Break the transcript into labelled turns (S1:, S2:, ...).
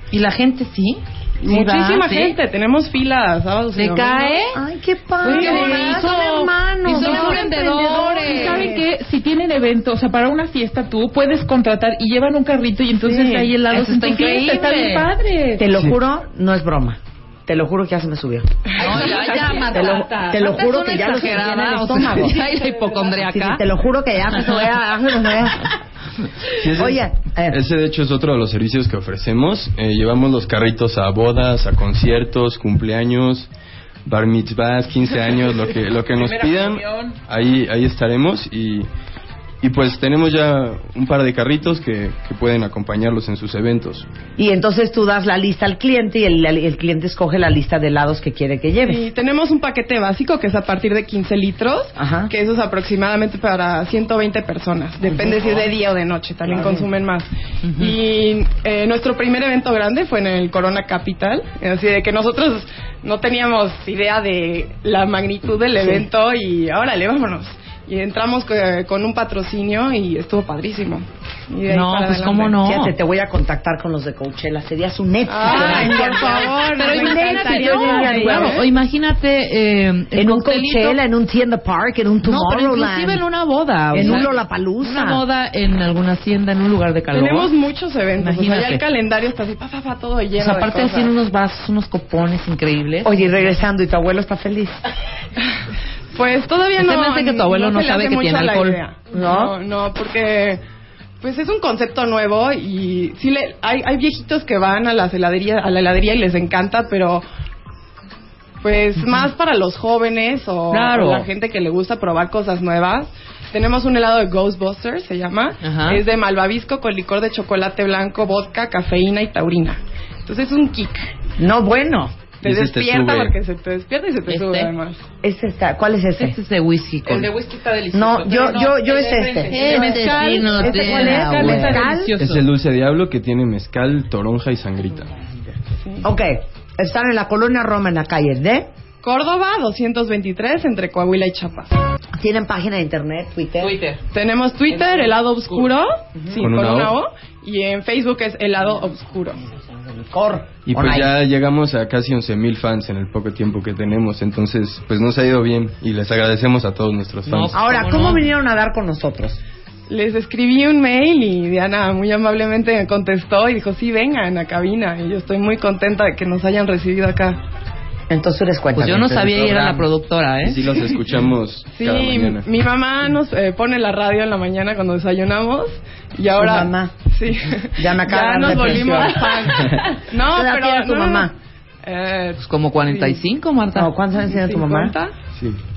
S1: ¿Y la gente sí? ¿Sí va?
S2: Muchísima
S1: ¿Sí?
S2: gente, tenemos fila sábados y
S1: ¿Se
S2: domingos.
S1: cae?
S3: Ay, qué
S1: Uy,
S3: padre.
S1: qué bonito.
S3: Son hermanos.
S1: Y son
S3: son
S1: emprendedores.
S4: ¿Y ¿Saben qué? Si tienen evento, o sea, para una fiesta tú puedes contratar y llevan un carrito y entonces
S1: Sí,
S4: hay helados
S1: eso
S4: en
S1: está
S4: tu fiesta.
S1: increíble.
S4: Está bien padre.
S3: Te lo juro, no es broma. Te lo juro que ya se me subió.
S1: No, ya, ya, Marta.
S3: Te lo- te lo
S1: Marta
S3: juro
S1: es una
S3: que ya lo sentí en el
S1: exagerada, o sea,
S3: estómago.
S1: ay, la
S3: Sí, sí,
S1: hipocondriaca.
S3: te lo juro que ya me voy a... ya me voy a-
S5: Sí, ese-
S3: Oye, eh.
S5: ese de hecho es otro de los servicios que ofrecemos. Eh, llevamos los carritos a bodas, a conciertos, cumpleaños, bar mitzvahs, 15 años, lo que lo que nos
S4: Primera
S5: pidan.
S4: comunión.
S5: Ahí ahí estaremos y Y pues tenemos ya un par de carritos que, que pueden acompañarlos en sus eventos.
S3: Y entonces tú das la lista al cliente y el, el cliente escoge la lista de helados que quiere que lleve.
S2: Y tenemos un paquete básico que es a partir de 15 litros,
S3: Ajá.
S2: que eso es aproximadamente para 120 personas. Depende si es de día o de noche, también consumen más. Y eh, nuestro primer evento grande fue en el Corona Capital, así de que nosotros no teníamos idea de la magnitud del evento y ahora le vámonos. Y entramos eh, con un patrocinio y estuvo padrísimo. Y de ahí
S1: No,
S2: para
S1: pues,
S2: adelante.
S1: ¿cómo no?
S3: Fíjate, te voy a contactar con los de Coachella. Serías un éxito.
S2: Ay, por favor,
S1: Pero
S2: nos
S1: imagínate,
S2: encantaría
S1: no,
S2: llegar ahí,
S1: claro,
S2: ¿eh?
S1: o imagínate eh, el
S3: En un
S1: coctelito.
S3: Coachella, en un Tienda Park, en un
S1: No, pero
S3: Tomorrowland.
S1: inclusive en una boda. o
S3: En
S1: sea,
S3: un Lollapalooza.
S1: Una boda en alguna hacienda, en un lugar de calor.
S2: Tenemos muchos eventos. O sea, ya
S1: Imagínate.
S2: el calendario está así, pa, pa, pa, todo lleno.
S1: O sea, aparte
S2: de cosas.
S1: hacían unos vasos, unos copones increíbles.
S3: Oye, y regresando, ¿y tu abuelo está feliz?
S2: Pues todavía
S1: Se
S2: no.
S1: me hace que tu abuelo no
S2: se le
S1: sabe
S2: hace
S1: que
S2: mucho
S1: tiene
S2: la
S1: alcohol.
S2: idea. No, no, porque. Pues es un concepto nuevo y sí le, hay, hay viejitos que van a las heladerías, a la heladería y les encanta, pero pues más para los jóvenes o,
S1: Claro.
S2: o la gente que le gusta probar cosas nuevas. Tenemos un helado de Ghostbusters, se llama.
S1: Ajá.
S2: Es de malvavisco con licor de chocolate blanco, vodka, cafeína y taurina. Entonces es un kick.
S3: No, bueno.
S2: Te
S5: Y ese te
S2: despierta
S5: sube.
S2: porque se te despierta y se te
S1: Este.
S2: sube además.
S3: Ese está, ¿Cuál es ese?
S1: Este es de whisky con...
S2: whisky está delicioso.
S3: No, yo, yo, yo es este.
S1: Este
S3: mezcal,
S1: sí no
S3: ¿este
S1: te
S3: cuál es?
S1: da,
S3: ¿El
S1: güey.
S3: mezcal?
S5: Es el dulce diablo que tiene mezcal, toronja y sangrita.
S3: Ok, están en la colonia Roma, en la calle D.
S2: Córdoba 223 entre Coahuila y Chiapas.
S3: Tienen página de internet, Twitter.
S2: Tenemos Twitter, helado oscuro, sí,
S5: Con
S2: con,
S5: una
S2: una
S5: O.
S2: O, y en Facebook es helado oscuro.
S3: Cor.
S5: Y
S3: por
S5: pues
S3: ahí.
S5: ya llegamos a casi 11.000 fans en el poco tiempo que tenemos, entonces pues nos ha ido bien y les agradecemos a todos nuestros
S1: No,
S5: fans.
S3: Ahora,
S1: ¿Cómo
S3: ¿cómo
S1: no?
S3: vinieron a dar con nosotros?
S2: Les escribí un mail y Diana muy amablemente me contestó y dijo, sí, vengan a cabina. Y yo estoy muy contenta de que nos hayan recibido acá.
S3: Entonces tú les cuentas.
S1: Pues yo no sabía y era la productora,
S5: Y
S1: ¿eh?
S5: sí los escuchamos
S2: Sí,
S5: cada mañana.
S2: mi mamá nos eh, pone la radio en la mañana cuando desayunamos y ahora...
S3: mamá.
S2: Sí.
S3: Ya me acaba de
S2: nos
S3: dar
S2: volvimos
S3: depresión.
S2: fan. No,
S3: ¿Qué edad
S2: pero...
S3: tiene tu
S2: no, no, no.
S3: mamá?
S2: Eh,
S1: Pues como 45, Marta.
S3: No, ¿Cuántos años tiene tu mamá?
S2: 50.
S5: Sí.